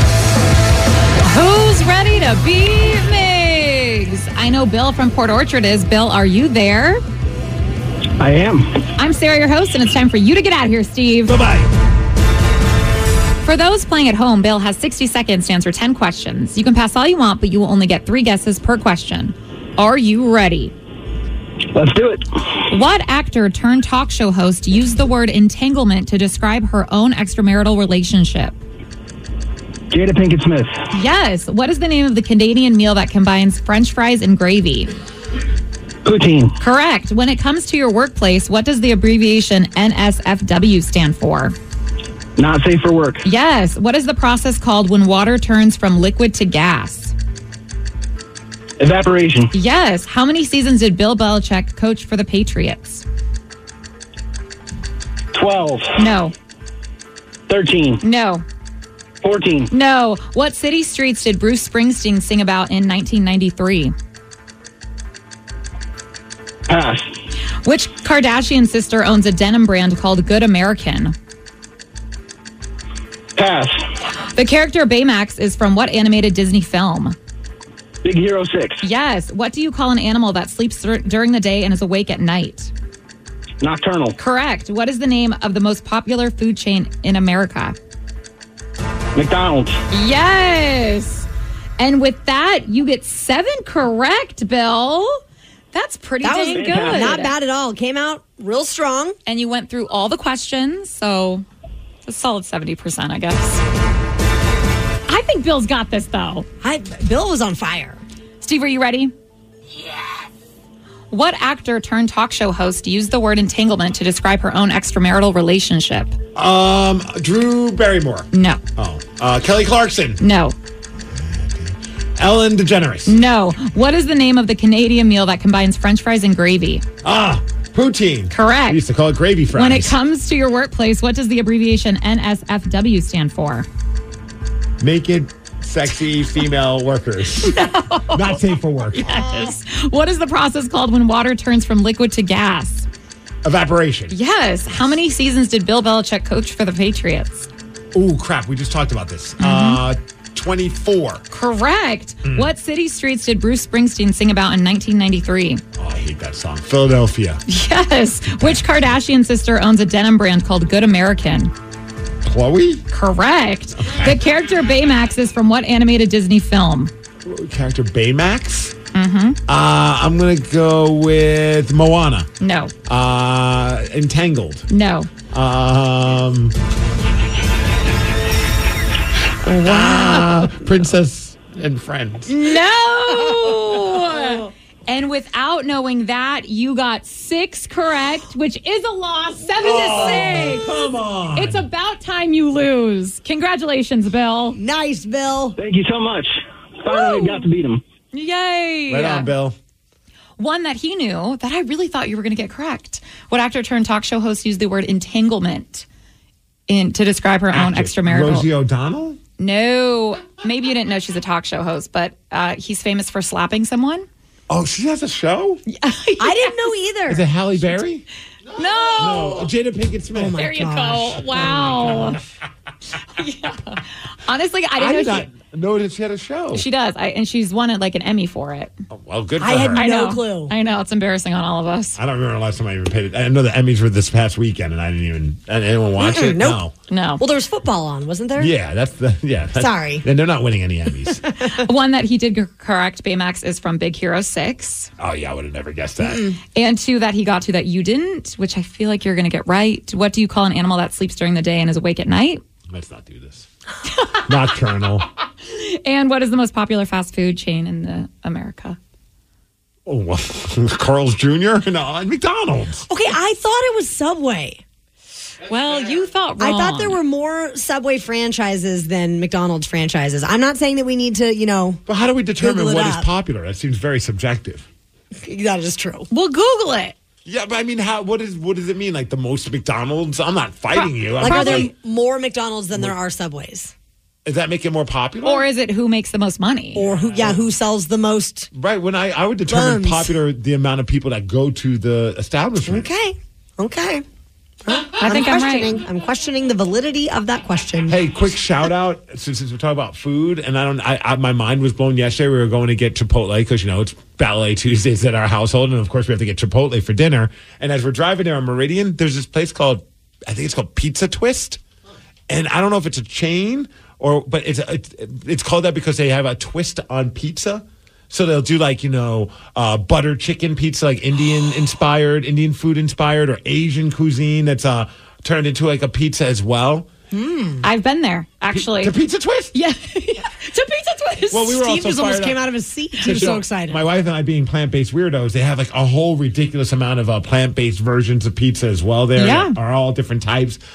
Who's ready to be Migs? I know Bill from Port Orchard is. Bill, are you there? I am. I'm Sarah, your host, and it's time for you to get out of here, Steve. Bye. For those playing at home, Bill has 60 seconds to answer 10 questions. You can pass all you want, but you will only get three guesses per question. Are you ready? Let's do it. What actor turned talk show host used the word entanglement to describe her own extramarital relationship? Jada Pinkett Smith. Yes. What is the name of the Canadian meal that combines french fries and gravy? Poutine. Correct. When it comes to your workplace, what does the abbreviation NSFW stand for? Not safe for work. Yes. What is the process called when water turns from liquid to gas? Evaporation. Yes. How many seasons did Bill Belichick coach for the Patriots? 12. No. 13. No. 14. No. What city streets did Bruce Springsteen sing about in 1993? Pass. Which Kardashian sister owns a denim brand called Good American? Pass. The character Baymax is from what animated Disney film? Big Hero 6. Yes. What do you call an animal that sleeps dur- during the day and is awake at night? Nocturnal. Correct. What is the name of the most popular food chain in America? McDonald's. Yes. And with that, you get seven correct, Bill. That's pretty That was dang good. fantastic. Not bad at all. Came out real strong. And you went through all the questions, so a solid 70%, I guess. I think Bill's got this, though. I, Bill was on fire. Steve, are you ready? Yes. What actor turned talk show host used the word entanglement to describe her own extramarital relationship? Um, Drew Barrymore. No. Oh, uh, Kelly Clarkson. No. Ellen DeGeneres. No. What is the name of the Canadian meal that combines french fries and gravy? Ah, poutine. Correct. We used to call it gravy fries. When it comes to your workplace, what does the abbreviation NSFW stand for? naked, sexy female workers. Not safe for work. What is the process called when water turns from liquid to gas? Evaporation. Yes. How many seasons did Bill Belichick coach for the Patriots? Ooh, crap. We just talked about this. Mm-hmm. Uh, twenty-four. Correct. What city streets did Bruce Springsteen sing about in 1993? Oh, I hate that song. Philadelphia. Yes. Which Kardashian sister owns a denim brand called Good American? Chloe. Correct. The character Baymax is from what animated Disney film? Character Baymax. Mm-hmm. Uh, I'm gonna go with Moana. No. Uh, Entangled. No. Um. Wow. ah, princess and friend. No. and without knowing that, you got six correct, which is a loss. Seven Oh. to six. Come on. It's about time you lose. Congratulations, Bill. Nice, Bill. Thank you so much. Finally Woo. got to beat him. Yay. right on, Bill. One that he knew that I really thought you were going to get correct. What actor turned talk show host used the word entanglement in to describe her own extramarital? Rosie O'Donnell? No, maybe you didn't know she's a talk show host, but uh, he's famous for slapping someone. Oh, she has a show? I didn't know Is either. it Halle Berry? No, Oh, Jada Pinkett Smith. Oh there you gosh. go. Wow. Yeah. Honestly, I didn't I know did she, not know that she had a show. she does, I, and she's won like an Emmy for it. Oh, well, good for I had her. no I know. clue. I know it's embarrassing on all of us. I don't remember the last time I even paid it. I know the Emmys were this past weekend, and I didn't even. and Anyone watch it? nope. No, Well, there was football on, wasn't there? No. Yeah, that's the yeah. that's- Sorry. and they're not winning any Emmys. one that he did g- correct Baymax is from Big Hero Six, oh yeah, I would have never guessed that. and two that he got to that you didn't, which I feel like you're going to get right. What do you call an animal that sleeps during the day and is awake at night? Let's not do this. Nocturnal. And what is the most popular fast food chain in the America? Oh, well, Carl's Jr. and uh, McDonald's. Okay, I thought it was Subway. Well, you thought wrong. I thought there were more Subway franchises than McDonald's franchises. I'm not saying that we need to, you know, But how do we determine Google it what is up. popular? That seems very subjective. that is true. Well, Google it. Yeah, but I mean, how? What is? What does it mean? Like the most McDonald's? I'm not fighting you. I'm Like, are just there like, more McDonald's than there are Subways? is that making it more popular? Or is it who makes the most money? Or who? Yeah, who sells the most? right when I I would determine Buns. popular the amount of people that go to the establishment. Okay, okay. I think I'm questioning. right. I'm questioning the validity of that question. Hey, quick shout out since, since we're talking about food, and I don't, I, I my mind was blown yesterday. We were going to get Chipotle because you know it's Ballet Tuesdays at our household, and of course we have to get Chipotle for dinner. And as we're driving there on Meridian, there's this place called, I think it's called Pizza Twist, and I don't know if it's a chain or, but it's it's, it's called that because they have a twist on pizza. So they'll do like you know uh, butter chicken pizza, like Indian inspired, Indian food inspired, or Asian cuisine that's uh, turned into like a pizza as well. I've been there, actually. To Pizza Twist. yeah. to Pizza Twist. Well, we were Steve also just almost fired came up. out of his seat. He was You know, so excited. My wife and I, being plant based weirdos, they have like a whole ridiculous amount of uh, plant based versions of pizza as well. There Yeah. are all different types.